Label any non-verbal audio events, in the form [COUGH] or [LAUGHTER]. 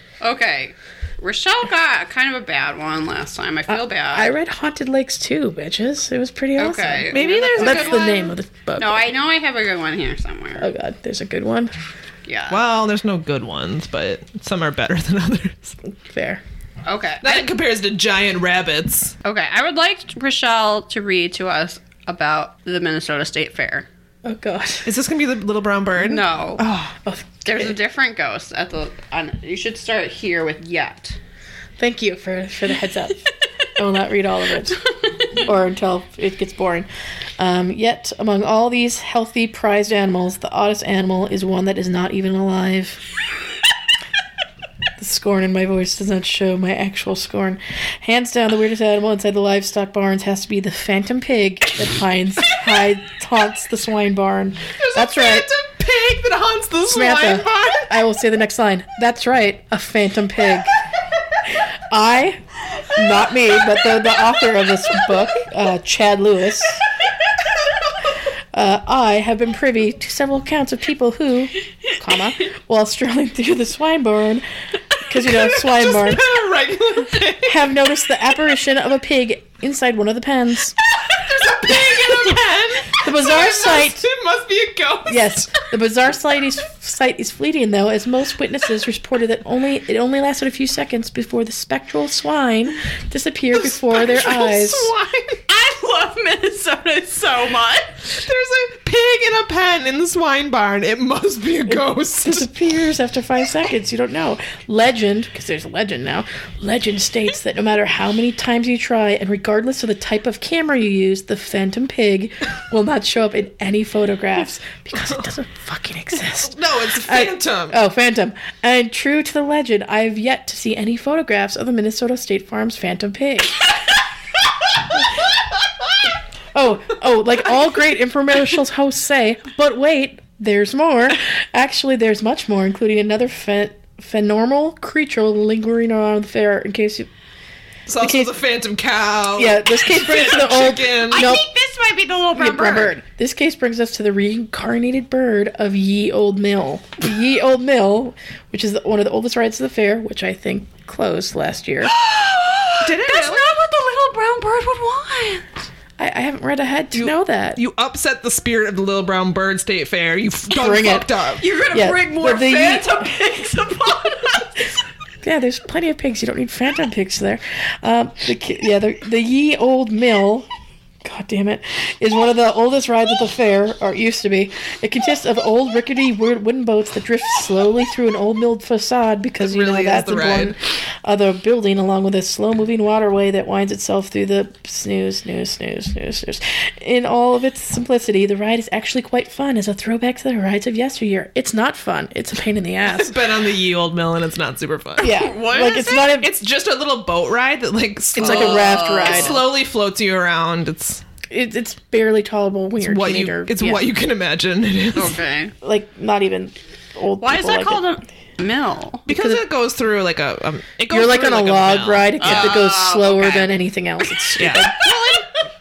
Okay. Rochelle got kind of a bad one last time. I feel bad. Uh, I read Haunted Lakes too, bitches. It was pretty awesome. okay. Maybe there's a That's good the one. name of the book. No, I know I have a good one here somewhere. oh god, there's a good one. Yeah. Well, there's no good ones, but some are better than others. Fair. Okay. That compares to giant rabbits. okay. I would like Rochelle to read to us about the Minnesota State Fair. Oh god. [LAUGHS] Is this gonna be the little brown bird? No. Oh, There's a different ghost at the. On, you should start here with yet. Thank you for, for the [LAUGHS] heads up. I will not read all of it, or until it gets boring. Um, yet, among all these healthy, prized animals, the oddest animal is one that is not even alive. the scorn in my voice does not show my actual scorn. Hands down, the weirdest animal inside the livestock barns has to be the phantom pig that pines, hides, haunts the swine barn. That's right. It's a pig that haunts the swine Samantha, barn. I will say the next line. That's right, a phantom pig. I, not me, but the, the author of this book, uh, Chad Lewis, uh, I have been privy to several accounts of people who, comma, while strolling through the swine barn, because [LAUGHS] you know Just Swinebar been a regular pig. have noticed the apparition of a pig inside one of the pens. There's a pig in a pen. The bizarre It must- sight. It must be a ghost. Yes, the bizarre sight is, sight is fleeting though, as most witnesses reported that only it only lasted a few seconds before the spectral swine disappeared [LAUGHS] before their Spectral eyes. swine. I love Minnesota so much. There's a pig in a pen in the swine barn. It must be a ghost. disappears after five seconds. You don't know. Legend, because there's a legend now, legend states that no matter how many times you try, and regardless of the type of camera you use, the phantom pig will not show up in any photographs because it doesn't fucking exist. [LAUGHS] No, it's a phantom. Oh, phantom. And true to the legend, I have yet to see any photographs of the Minnesota State Farm's phantom pig. [LAUGHS] Oh, oh, like all great infomercials hosts say, but wait, there's more. Actually, there's much more, including another phen- phenomenal creature lingering around the fair in case you. it's also case- the phantom cow. Yeah, this case brings to the old. Chicken. Nope. I think this might be the little Yeah, brown brown bird. bird. This case brings us to the reincarnated bird of Ye Old Mill. Ye Old Mill, which is the, one of the oldest rides of the fair, which I think closed last year. Did it That's really? not what the little brown bird would want. I, I haven't read ahead to know that. You upset the spirit of the little brown bird state fair. You f- done Bring it. fucked up. You're [LAUGHS] gonna Yeah, bring more but the- phantom pigs upon us. [LAUGHS] Yeah, there's plenty of pigs. You don't need phantom pigs there. Um, the, ki- yeah, the, the Ye Old Mill. God damn it! Is one of the oldest rides at the fair, or it used to be. It consists of old rickety wo- wooden boats that drift slowly through an old milled facade because you really is know that's the the ride. one other building, along with a slow-moving waterway that winds itself through the snooze, snooze, snooze, snooze, snooze. In all of its simplicity, the ride is actually quite fun as a throwback to the rides of yesteryear. It's not fun. It's a pain in [LAUGHS] the ass. It's been on the ye old mill and it's not super fun. Yeah, What like is it's it? not. A, It's just a little boat ride that like It's like a raft ride. slowly floats you around. It's It, it's barely tolerable when you're a what teenager. you it's Yeah. Oh, what you can imagine. It is. Okay. like not even old. Why is people that like called it. a mill? [LAUGHS] [LAUGHS] Because it goes through like a um, it goes You're like on through, a log mill. ride, except it goes slower Ah, okay. than [LAUGHS] anything else. It's stupid. Yeah. [LAUGHS]